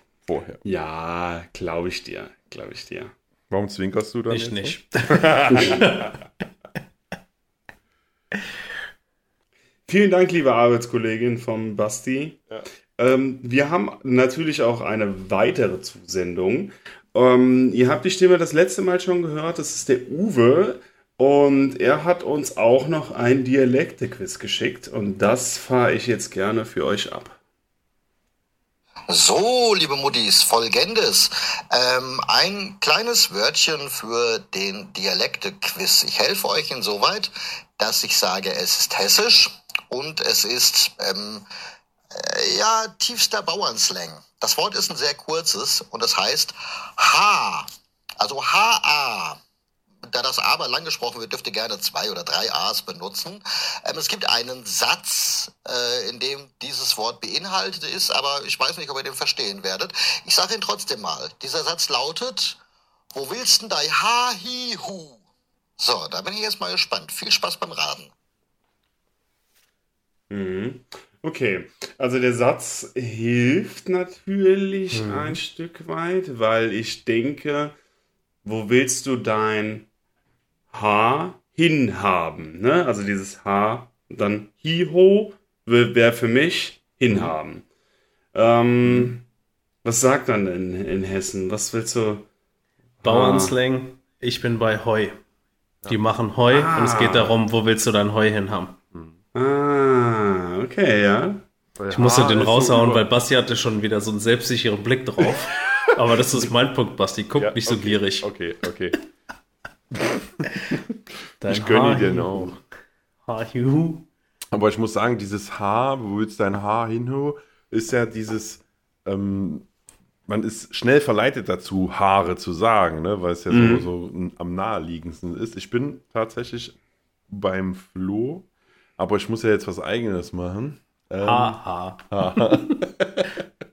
Vorher. Ja, glaube ich dir. Glaube ich dir. Warum zwinkerst du dann? Ich nicht. Vielen Dank, liebe Arbeitskollegin vom Basti. Ja. Ähm, wir haben natürlich auch eine weitere Zusendung. Ähm, ihr habt die Stimme das letzte Mal schon gehört. Das ist der Uwe. Und er hat uns auch noch ein Dialekte-Quiz geschickt. Und das fahre ich jetzt gerne für euch ab. So, liebe Muttis, folgendes. Ähm, ein kleines Wörtchen für den Dialekte-Quiz. Ich helfe euch insoweit, dass ich sage, es ist hessisch und es ist, ähm, äh, ja, tiefster Bauernslang. Das Wort ist ein sehr kurzes und es heißt H. Also H-A. Da das A aber lang gesprochen wird, dürft ihr gerne zwei oder drei A's benutzen. Ähm, es gibt einen Satz, äh, in dem dieses Wort beinhaltet ist, aber ich weiß nicht, ob ihr den verstehen werdet. Ich sage ihn trotzdem mal. Dieser Satz lautet, wo willst denn dei Ha, Hi, Hu? So, da bin ich jetzt mal gespannt. Viel Spaß beim Raten. Mhm. Okay, also der Satz hilft natürlich ein Stück weit, weil ich denke, wo willst du dein Haar hinhaben? Ne? Also dieses Haar, dann Hiho wäre für mich hinhaben. Ähm, was sagt man in, in Hessen? Was willst du? Bauernslang, ich bin bei Heu. Die machen Heu und es geht Ah. darum, wo willst du dein Heu hinhaben? Ah, okay, ja. Ich musste H den so raushauen, weil Basti hatte schon wieder so einen selbstsicheren Blick drauf. Aber das ist mein Punkt, Basti. Guck Ja, nicht so okay, gierig. Okay, okay. Ich gönne dir noch. Haarhu. Aber ich muss sagen, dieses Haar, wo willst dein Haar hin, ist ja dieses, ähm, man ist schnell verleitet dazu, Haare zu sagen, ne? weil es ja Mhm. so, so am naheliegendsten ist. Ich bin tatsächlich beim Flo, aber ich muss ja jetzt was Eigenes machen. Ähm, Haha.